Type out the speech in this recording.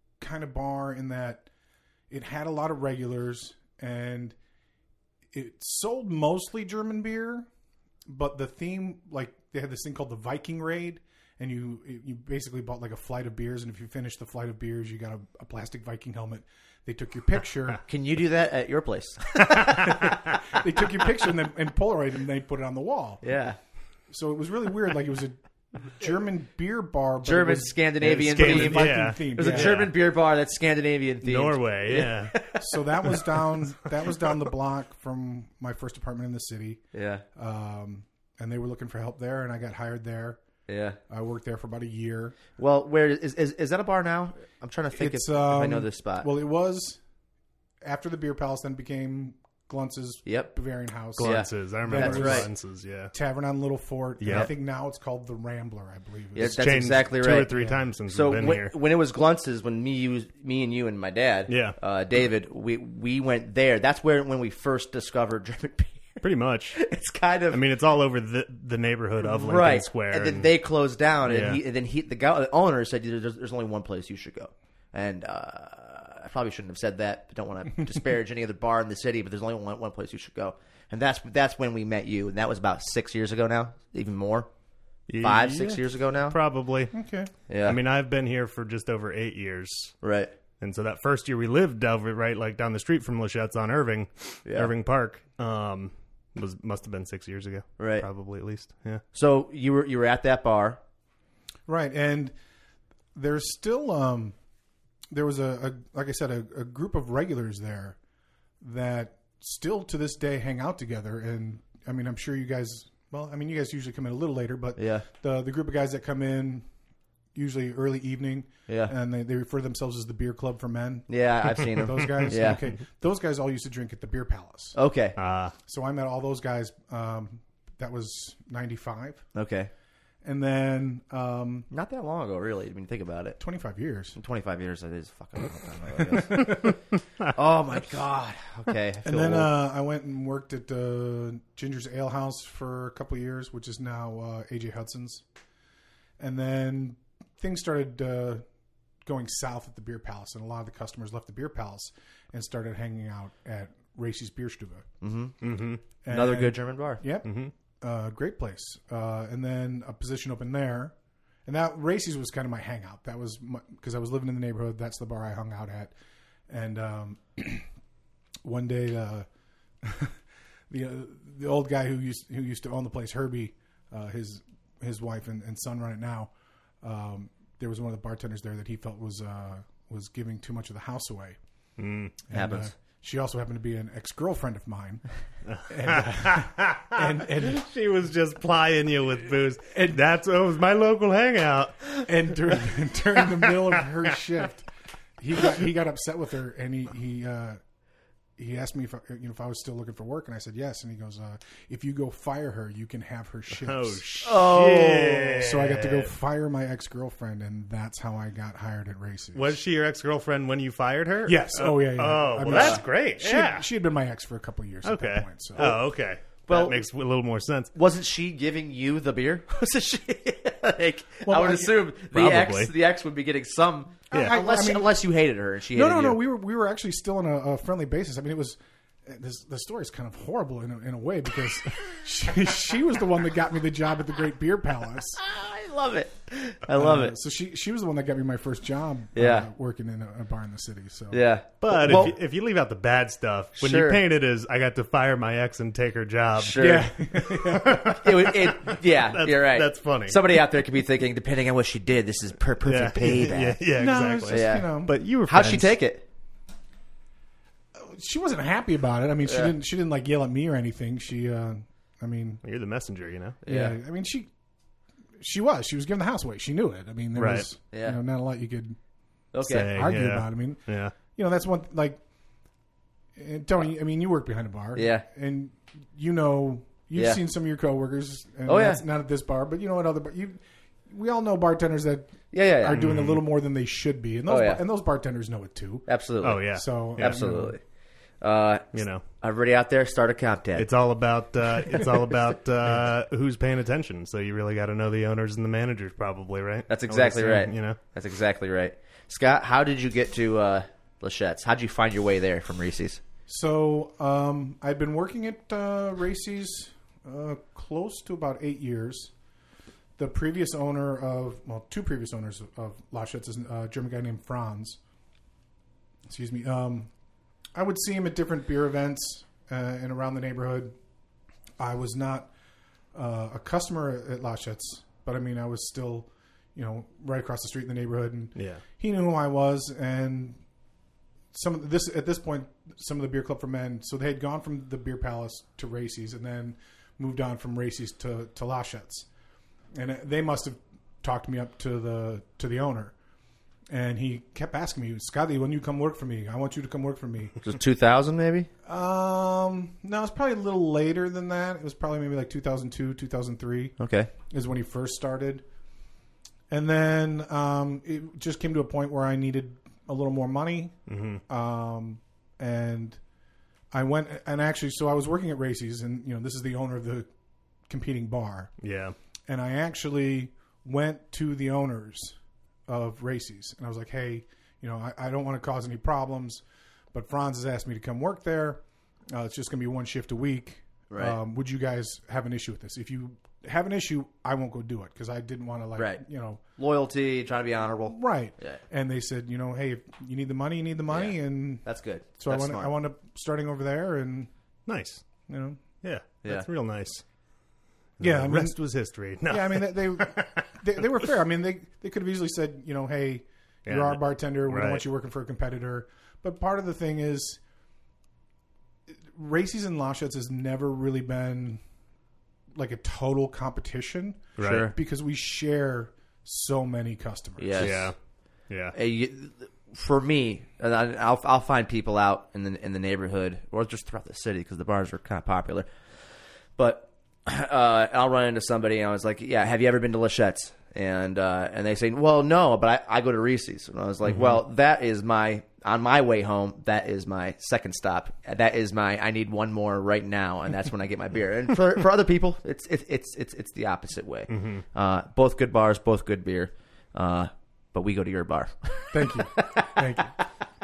kind of bar in that it had a lot of regulars and it sold mostly German beer, but the theme like they had this thing called the Viking Raid, and you you basically bought like a flight of beers, and if you finished the flight of beers, you got a, a plastic Viking helmet. They took your picture. Can you do that at your place? they took your picture and, then, and Polaroid, and they put it on the wall. yeah. So it was really weird. Like it was a German beer bar, but it German was Scandinavian Scandin- theme. Viking Yeah. themed. There's Yeah. a German beer bar that's Scandinavian themed. Norway. Yeah. so that was down that was down the block from my first apartment in the city Yeah. um, and they were looking for help there and i got hired there Yeah. i worked there for about a year Well, where is is, is that a bar now? I'm trying to think if, if I um, know this spot. well it was after the beer palace then became gluntz's yep. bavarian house Yeah. Glances. I remember That's right. glances. Yeah. tavern on little fort and Yeah. i think now it's called the rambler i believe Yeah, that's Changed exactly two right. or three times since So we've been when, here. when it was Gluntz's, when me, you, me and you and my dad, Yeah. uh, David, we we went there. That's where when we first discovered German beer. Pretty much. It's kind of I mean, it's all over the the neighborhood of Lincoln right. Square. and then they closed down, Yeah. and, he, and then he the, guy, the owner said, "There's, there's only one place you should go." And uh, I probably shouldn't have said that. But don't want to disparage any other bar in the city, but there's only one, one place you should go, and that's that's when we met you, and that was about six years ago now, even more, five Yeah, six years ago now. probably. okay Yeah, I mean, I've been here for just over eight years. right. And so that first year we lived over right like down the street from Lachette's on Irving, Yeah. Irving Park. Um, was must have been six years ago, Right. Probably at least, yeah. So you were you were at that bar, Right, and there's still um, there was a, a like I said, a, a group of regulars there that still to this day hang out together. And I mean, I'm sure you guys. Well, I mean, you guys usually come in a little later, but Yeah. the the group of guys that come in usually early evening, Yeah. and they, they refer to themselves as the beer club for men. Yeah, I've seen him. Those guys, Yeah. Oh. okay, those guys all used to drink at the beer palace. Okay. Uh, So I met all those guys. Um, that was '95, Okay. and then um, Not that long ago, really. I mean, think about it. 25 years. 25 years, that is fucking a long time ago, I guess. oh, my God. Okay. I feel And then old. uh, I went and worked at uh, Ginger's Ale House for a couple of years, which is now uh, AJ Hudson's. And then things started uh, going south at the Beer Palace, and a lot of the customers left the Beer Palace and started hanging out at Racy's Bierstube. Mm-hmm. Mm-hmm. another good German bar. Yep. Uh, great place. Uh, and then a position open there. And that Racy's was kind of my hangout. That was because I was living in the neighborhood. That's the bar I hung out at. And um, one day uh, the uh, the old guy who used who used to own the place, Herbie, uh, his his wife and, and son run it now. Um, there was one of the bartenders there that he felt was uh, was giving too much of the house away. And, Happens. uh, she also happened to be an ex girlfriend of mine, and, uh, and and She was just plying you with booze. And that's what was my local hangout. and during during the middle of her shift, he got he got upset with her, and he he uh, he asked me if I, you know if I was still looking for work, and I said yes, and he goes, uh, if you go fire her, you can have her shifts. Oh shit! so I got to go fire my ex girlfriend, and that's how I got hired at Races. Was she your ex girlfriend when you fired her? Yes. Oh, yeah. yeah. Oh, I well, mean, that's she- great. She, yeah. had, she had been my ex for a couple of years at okay. that point. So Oh, okay. Well- that makes a little more sense. Wasn't she giving you the beer? Wasn't she? like, I Well, would I- assume the Probably. ex, the ex would be getting some. uh, Yeah. I- Unless, I mean- unless you hated her and she no, hated no, no. you. We were we were actually still on a, a friendly basis. I mean, it was this, the story is kind of horrible in a, in a way because she, she was the one that got me the job at the Great Beer Palace. Ah, I love it. I love Uh, it. So she she was the one that got me my first job. uh, Yeah. working in a, a bar in the city. So Yeah, But Well, if, you, if you leave out the bad stuff, when Sure. you paint it as I got to fire my ex and take her job, sure. Yeah. It, was- it, yeah, That's- you're right. that's funny. Somebody out there could be thinking, depending on what she did, this is per- yeah, perfect payback. yeah, yeah, No, it's exactly. just, Yeah. you know, but But you were How'd she friends. take it? she wasn't happy about it. I mean, she didn't she didn't like yell at me or anything. She, uh, I mean, You're the messenger, you know. yeah. I mean, she she was she was giving the house away. She knew it. I mean, there Right. was Yeah. you know not a lot you could Okay. Say, argue yeah. about. I mean, Yeah. you know, that's one like and Tony. I mean, you work behind a bar, Yeah. and you know, you've Yeah. seen some of your coworkers. And Oh, yeah. that's not at this bar, but you know, at other bar, you. We all know bartenders that Yeah, yeah, yeah. are doing a little more than they should be, and those Oh, yeah. bar- and those bartenders know it too. Absolutely. Oh yeah. So Yeah. Absolutely. Uh, You know, everybody out there, start a comp tab. it's all about uh, it's all about uh, who's paying attention. So you really got to know the owners and the managers, probably, right? That's I would exactly assume, right. You know. That's exactly right. Scott, how did you get to uh, Lachette's? How'd you find your way there from Reese's? So um, I've been working at uh, Racy's uh, close to about eight years. The previous owner of well, two previous owners of, of Lachette's is uh, a German guy named Franz. Excuse me. Um, I would see him at different beer events uh, and around the neighborhood. I was not uh, a customer at Lachette's, but I mean, I was still, you know, right across the street in the neighborhood, and Yeah. he knew who I was, and some of this at this point, some of the beer club for men. So they had gone from the beer palace to Racy's, and then moved on from Racy's to to Lachette's, and they must have talked me up to the to the owner, and he kept asking me, Scotty, when you come work for me, I want you to come work for me. It was 2000, maybe? um, no, it's probably a little later than that. It was probably maybe like two thousand two, two thousand three Okay. is when he first started. And then um, it just came to a point where I needed a little more money. Um, and I went and actually, so I was working at Racy's, and you know, this is the owner of the competing bar. Yeah. And I actually went to the owners of Racy's, and I was like, hey, you know, I, I don't want to cause any problems, but Franz has asked me to come work there. Uh, it's just going to be one shift a week Right. um, would you guys have an issue with this? If you have an issue, I won't go do it because I didn't want to like Right. you know Loyalty, trying to be honorable. right. Yeah. And they said, you know, hey, if you need the money, you need the money, and That's good. so That's I want smart. I wound up starting over there, and Nice. you know, Yeah. Yeah. That's real nice. the yeah, I mean, rest was history. No. yeah, I mean, they, they they they were fair. I mean, they they could have easily said, you know, hey, Yeah, you're our bartender. We right. don't want you working for a competitor. But part of the thing is, Racy's and Lachette's has never really been like a total competition. right. Sure. because we share so many customers. Yes. Yeah. Yeah. Uh, you- For me, and I- I'll, I'll find people out in the in the neighborhood or just throughout the city because the bars are kind of popular. But uh, I'll run into somebody and I was like, "Yeah, have you ever been to Lachette's?" And uh, and they say, "Well, no, but I, I go to Reese's." And I was like, "Well, that is my on my way home. That is my second stop. That is my I need one more right now, and that's when I get my beer." And for, for other people, it's it's it's it's it's the opposite way. Uh, both good bars, both good beer, uh, but we go to your bar. Thank you. Thank you.